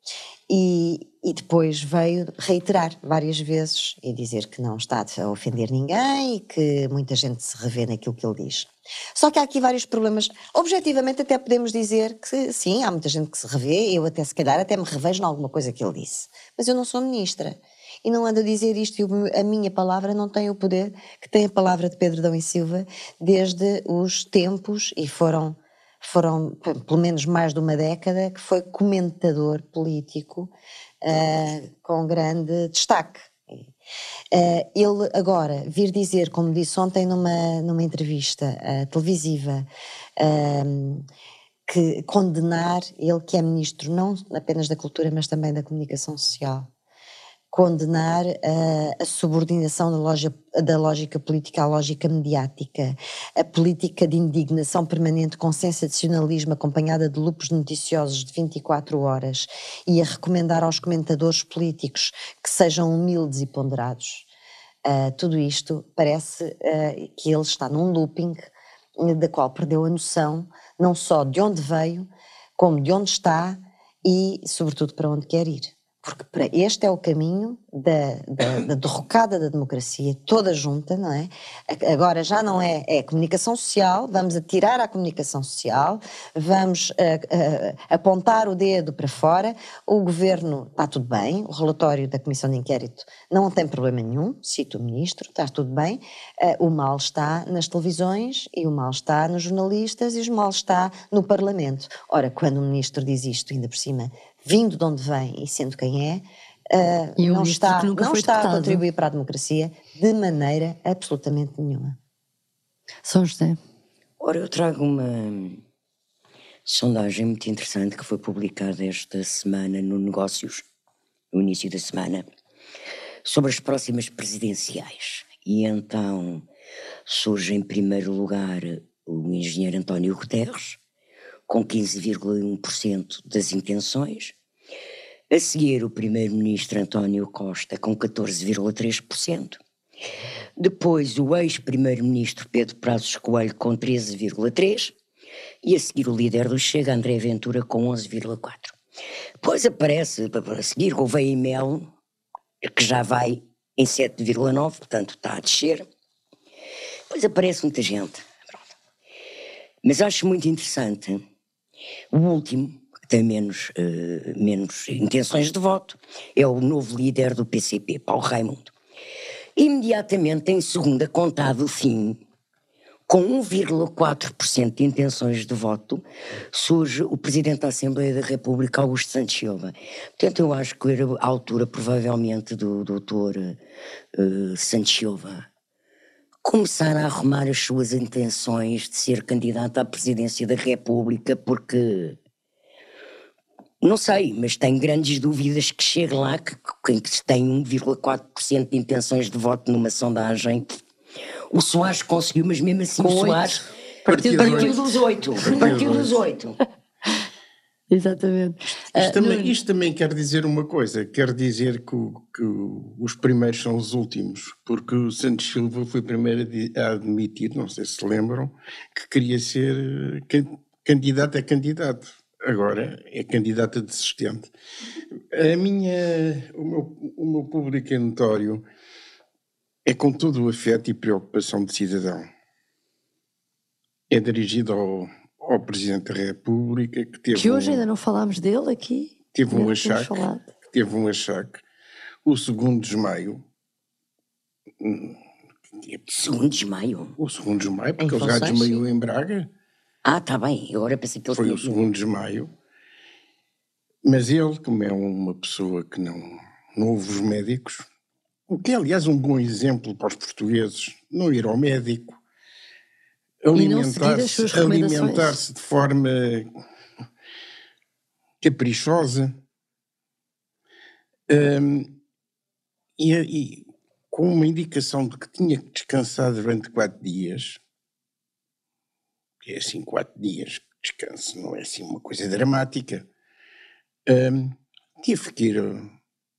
E, e depois veio reiterar várias vezes e dizer que não está a ofender ninguém e que muita gente se revê naquilo que ele diz. Só que há aqui vários problemas. Objetivamente, até podemos dizer que sim, há muita gente que se revê, eu até se calhar até me revejo em alguma coisa que ele disse. Mas eu não sou ministra. E não ando a dizer isto, e a minha palavra não tem o poder que tem a palavra de Pedro Dão e Silva desde os tempos, e foram, foram pelo menos mais de uma década, que foi comentador político uh, com grande destaque. Uh, ele agora vir dizer, como disse ontem numa, numa entrevista uh, televisiva, uh, que condenar, ele que é ministro não apenas da cultura, mas também da comunicação social, condenar a, a subordinação da, loja, da lógica política à lógica mediática, a política de indignação permanente com sensacionalismo acompanhada de lupos noticiosos de 24 horas e a recomendar aos comentadores políticos que sejam humildes e ponderados. Uh, tudo isto parece uh, que ele está num looping da qual perdeu a noção não só de onde veio, como de onde está e, sobretudo, para onde quer ir porque para este é o caminho da, da, da, derrocada da democracia toda junta, não é? Agora já não é, é comunicação social, vamos atirar à comunicação social, vamos uh, uh, apontar o dedo para fora, o governo está tudo bem, o relatório da comissão de inquérito não tem problema nenhum, cito o ministro, está tudo bem, uh, o mal está nas televisões e o mal está nos jornalistas e o mal está no parlamento. Ora, quando o ministro diz isto, ainda por cima, vindo de onde vem e sendo quem é, uh, não está, não está a contribuir para a democracia de maneira absolutamente nenhuma. São José. Ora, eu trago uma sondagem muito interessante que foi publicada esta semana no Negócios, no início da semana, sobre as próximas presidenciais. E então surge em primeiro lugar o engenheiro António Guterres, com 15,1% das intenções. A seguir, o primeiro-ministro António Costa, com 14,3%. Depois, o ex-primeiro-ministro Pedro Prazos Coelho, com 13,3%. E a seguir, o líder do Chega, André Ventura, com 11,4%. Depois aparece, a seguir, Gouveia Melo, que já vai em 7,9%, portanto está a descer. Depois aparece muita gente. Mas acho muito interessante o último, que tem menos, uh, menos intenções de voto, é o novo líder do PCP, Paulo Raimundo. Imediatamente em segunda, contado sim, com 1,4% de intenções de voto, surge o Presidente da Assembleia da República, Augusto Santos Silva. Portanto, eu acho que era a altura, provavelmente, do doutor uh, Santos Silva começar a arrumar as suas intenções de ser candidato à presidência da República, porque não sei, mas tenho grandes dúvidas que chegue lá, que quem tem 1,4% de intenções de voto numa sondagem. O Soares conseguiu, mas mesmo assim Com o Soares partiu, partiu dos oito. Partiu dos oito. Exatamente. Isto, uh, também, isto, também, quer dizer uma coisa, quer dizer que, que, os primeiros são os últimos, porque o Santos Silva foi o primeiro a admitir, não sei se lembram, que queria ser candidato a candidato. Agora é candidato a desistente. A minha, o meu, o meu público é notório é com todo o afeto e preocupação de cidadão. É dirigido ao ao Presidente da República que teve. Que hoje um, ainda não falámos dele aqui. Teve um achaque. Teve um achaque. O segundo desmaio. Segundo desmaio? O segundo desmaio, porque ele já desmaiou em Braga. Ah, está bem. Agora pensei que ele Foi o segundo desmaio. Mas ele, como é uma pessoa que não, não ouve os médicos, o que é, aliás, um bom exemplo para os portugueses, não ir ao médico, alimentar-se alimentar de forma caprichosa. Um, e, e, com uma indicação de que tinha que descansar durante quatro dias, que é assim, quatro dias de descanso, não é assim uma coisa dramática, um, tive que ir